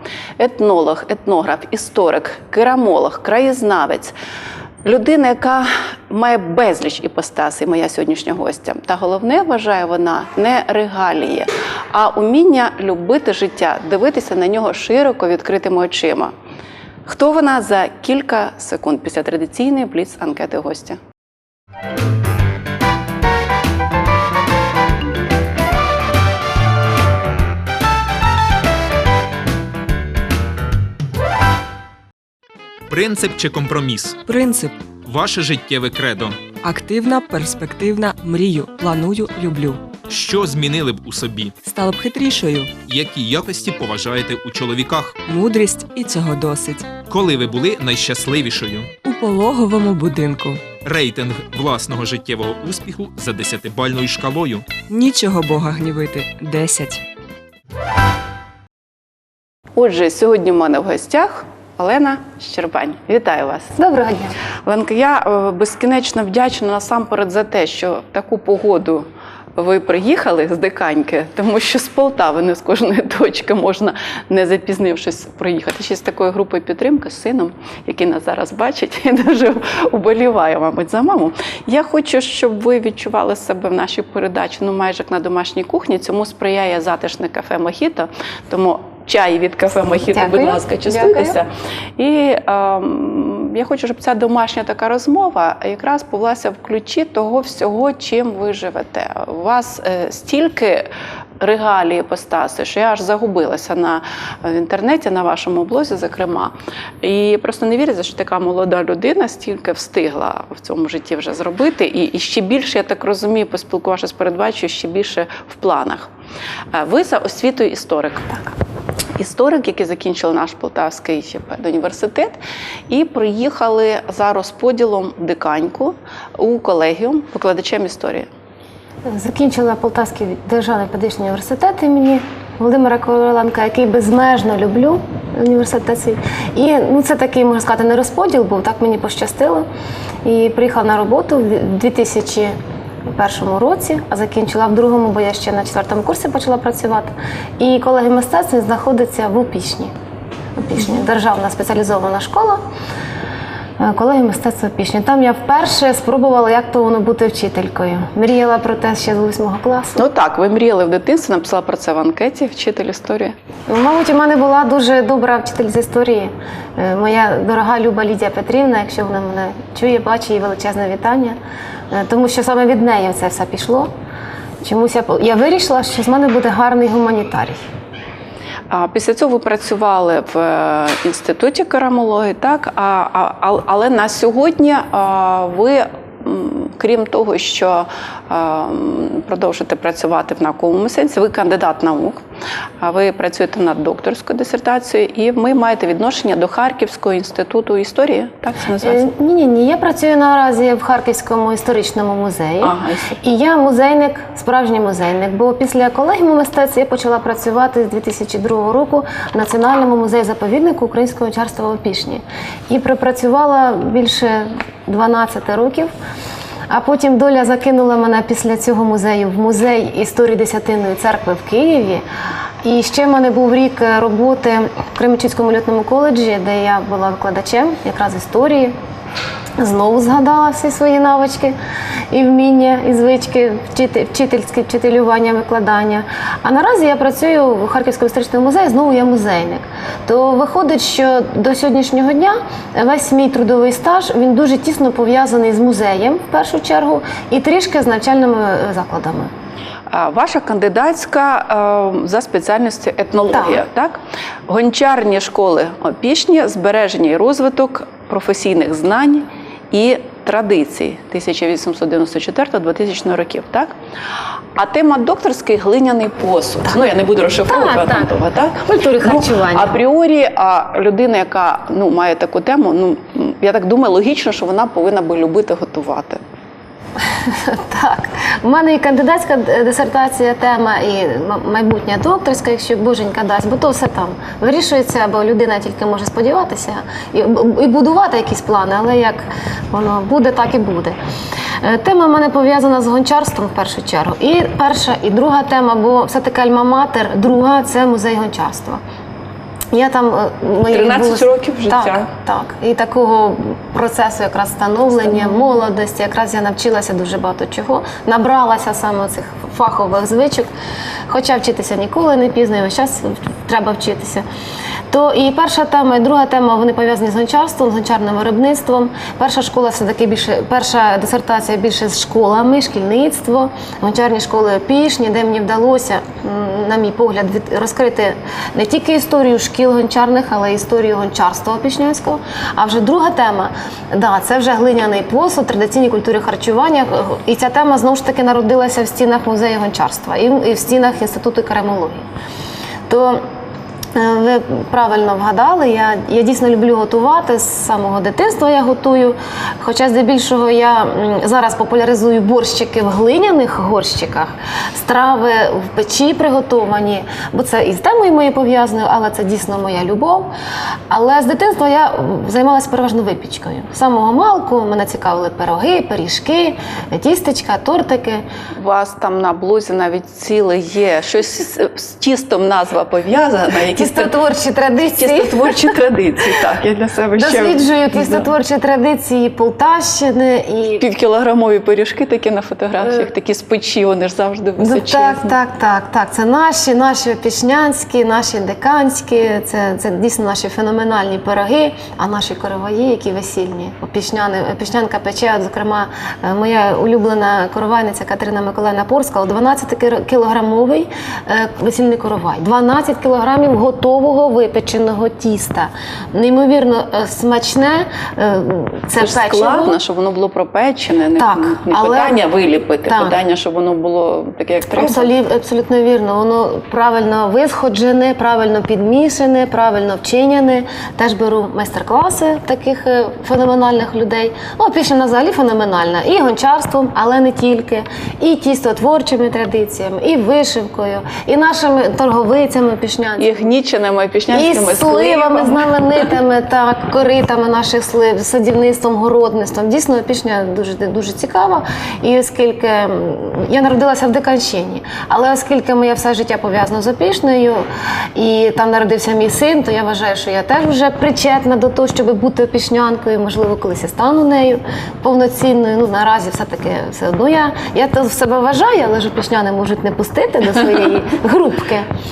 Етнолог, етнограф, історик, керамолог, краєзнавець. Людина, яка має безліч іпостасей, моя сьогоднішня гостя. Та головне, вважає вона не регалії, а уміння любити життя, дивитися на нього широко відкритими очима. Хто вона за кілька секунд після традиційної бліц анкети гостя? Принцип чи компроміс? Принцип Ваше життєве кредо. активна, перспективна, мрію, планую, люблю. Що змінили б у собі? Стала б хитрішою, Які якості поважаєте у чоловіках? мудрість і цього досить. Коли ви були найщасливішою? У пологовому будинку. Рейтинг власного життєвого успіху за десятибальною шкалою. Нічого Бога гнівити. 10. Отже, сьогодні в мене в гостях Олена Щербань. Вітаю вас. Доброго дня. Оленка, я е, безкінечно вдячна насамперед за те, що таку погоду ви приїхали з диканьки, тому що з Полтави не з кожної точки можна, не запізнившись, проїхати. Ще з такою групою підтримки з сином, який нас зараз бачить, і дуже уболіває, мабуть, за маму. Я хочу, щоб ви відчували себе в нашій передачі ну майже як на домашній кухні. Цьому сприяє затишне кафе Мохіто. Тому чай від кафе Мохіто, будь ласка, частуйтеся. І ем, я хочу, щоб ця домашня така розмова якраз повелася в ключі того всього, чим ви живете. У вас е, стільки регалії постаси, що я аж загубилася на в інтернеті, на вашому блозі, зокрема. І просто не віриться, що така молода людина стільки встигла в цьому житті вже зробити. І, і ще більше, я так розумію, поспілкувавшись з передбачою, ще більше в планах. Е, Ви за освітою історик. Так історик, які закінчили наш Полтавський педуніверситет, і приїхали за розподілом диканьку у колегіум викладачем історії. Закінчила Полтавський державний педагогічний університет імені Володимира Короленка, який безмежно люблю університет. свій. І ну, це такий, можна сказати, не розподіл був, так мені пощастило. І приїхала на роботу в 2001 році, а закінчила в другому, бо я ще на четвертому курсі почала працювати. І колеги мистецтв знаходиться в Опішні. Опішні, державна спеціалізована школа. Е, Колеги мистецтва пішні. Там я вперше спробувала, як то воно бути вчителькою. Мріяла про те ще з 8 класу. Ну так, ви мріяли в дитинстві, написала про це в анкеті, вчитель історії. Ну, Мабуть, у мене була дуже добра вчитель з історії. Е, Моя дорога Люба Лідія Петрівна, якщо вона мене чує, бачить їй величезне вітання. Е, Тому що саме від неї це все пішло. Чомусь я, я вирішила, що з мене буде гарний гуманітарій. А після цього ви працювали в е, інституті керамології, так а, а, але на сьогодні а, ви. Крім того, що е, продовжуєте працювати в науковому сенсі, ви кандидат наук, ви працюєте над докторською дисертацією, і ви маєте відношення до Харківського інституту історії. Так це називається? Ні, ні, ні. Я працюю наразі в Харківському історичному музеї. Ага, і я музейник, справжній музейник. Бо після колегіуму мистецтв я почала працювати з 2002 року в Національному музеї заповіднику українського чарства Опішні. І пропрацювала більше 12 років. А потім доля закинула мене після цього музею в музей історії Десятинної церкви в Києві. І ще в мене був рік роботи в Кременчуцькому льотному коледжі, де я була викладачем якраз історії. Знову згадала всі свої навички і вміння, і звички вчити, вчительське вчителювання, викладання. А наразі я працюю в Харківському історичному музеї, знову я музейник. То виходить, що до сьогоднішнього дня весь мій трудовий стаж він дуже тісно пов'язаний з музеєм в першу чергу і трішки з навчальними е, закладами. Ваша кандидатська е, за спеціальністю етнологія, так. Гончарні школи опішні, збереження і розвиток професійних знань і традицій 1894-2000 років. Так? А тема докторський глиняний посуд. Ну я не буду розшифровувати Так, так. того, так? Культури харчування. Ну, апріорі, а людина, яка ну, має таку тему, ну я так думаю, логічно, що вона повинна би любити готувати. Так, у мене і кандидатська дисертація, тема, і майбутня докторська, якщо боженька дасть, бо то все там вирішується, бо людина тільки може сподіватися і, і будувати якісь плани, але як воно буде, так і буде. Е, Тема в мене пов'язана з гончарством в першу чергу. І перша, і друга тема, бо все-таки альма-матер, друга це музей гончарства. Я там мої 13 відбулися- років життя. Так, так. І такого процесу якраз становлення, молодості, якраз я навчилася дуже багато чого. Набралася саме цих фахових звичок. Хоча вчитися ніколи не пізно, і весь час треба вчитися. То і перша тема, і друга тема вони пов'язані з гончарством, з гончарним виробництвом. Перша школа все таки більше, перша дисертація більше з школами, шкільництво, гончарні школи опішні, де мені вдалося, на мій погляд, розкрити не тільки історію шкіл гончарних, але й історію гончарства опішнянського. А вже друга тема, да, це вже глиняний посуд, традиційні культури харчування. І ця тема знову ж таки народилася в стінах музею гончарства і в стінах інституту керамології. То Ви правильно вгадали. Я, я дійсно люблю готувати з самого дитинства. Я готую. Хоча здебільшого я зараз популяризую борщики в глиняних горщиках, страви в печі приготовані, бо це і з темою моєю пов'язано, але це дійсно моя любов. Але з дитинства я займалася переважно випічкою. З самого малку мене цікавили пироги, пиріжки, тістечка, тортики. У вас там на блузі навіть ціле є щось з тістом назва пов'язана, Тістотворчі традиції. тістотворчі традиції. Так, я для себе ще Досліджую тістотворчі традиції Полтавщини і півкілограмові пиріжки такі на фотографіях, Е, такі з печі, вони ж завжди Ну, височезні. так, так, так, так. Це наші, наші опішнянські, наші деканські, це, це дійсно наші феноменальні пироги, а наші короваї, які весільні. Опішняни, опішнянка пече, от, зокрема, е, моя улюблена коровайниця Катерина Миколаївна Порська, 12-кілограмовий е, весільний коровай. 12 кілограмів готового випеченого тіста. Неймовірно е, смачне. е, Це, Це ж складно, щоб воно було пропечене, не, Так, не але- питання виліпити, Так. питання, щоб воно було таке, як треба. Абсолютно, абсолютно вірно. Воно правильно висходжене, правильно підмішане, правильно вчиняне. Теж беру майстер-класи таких е, феноменальних людей. Ну, пішня взагалі феноменальна. І гончарством, але не тільки, і тістотворчими традиціями, і вишивкою, і нашими торговицями пішнянцями. І гніченими, і пішнянськими сливами знаменитими, так, коритами наших слив, садівництвом, городництвом. Дійсно, пішня дуже дуже цікава. І оскільки я народилася в Диканщині, але оскільки моє все життя пов'язано з опішнею, і там народився мій син, то я вважаю, що я теж вже причетна до того, щоб бути опішнянкою. Можливо, колись я стану нею повноцінною. Ну наразі все-таки все одно я, я то в себе вважаю, але ж опішняни можуть не пустити до своєї групки.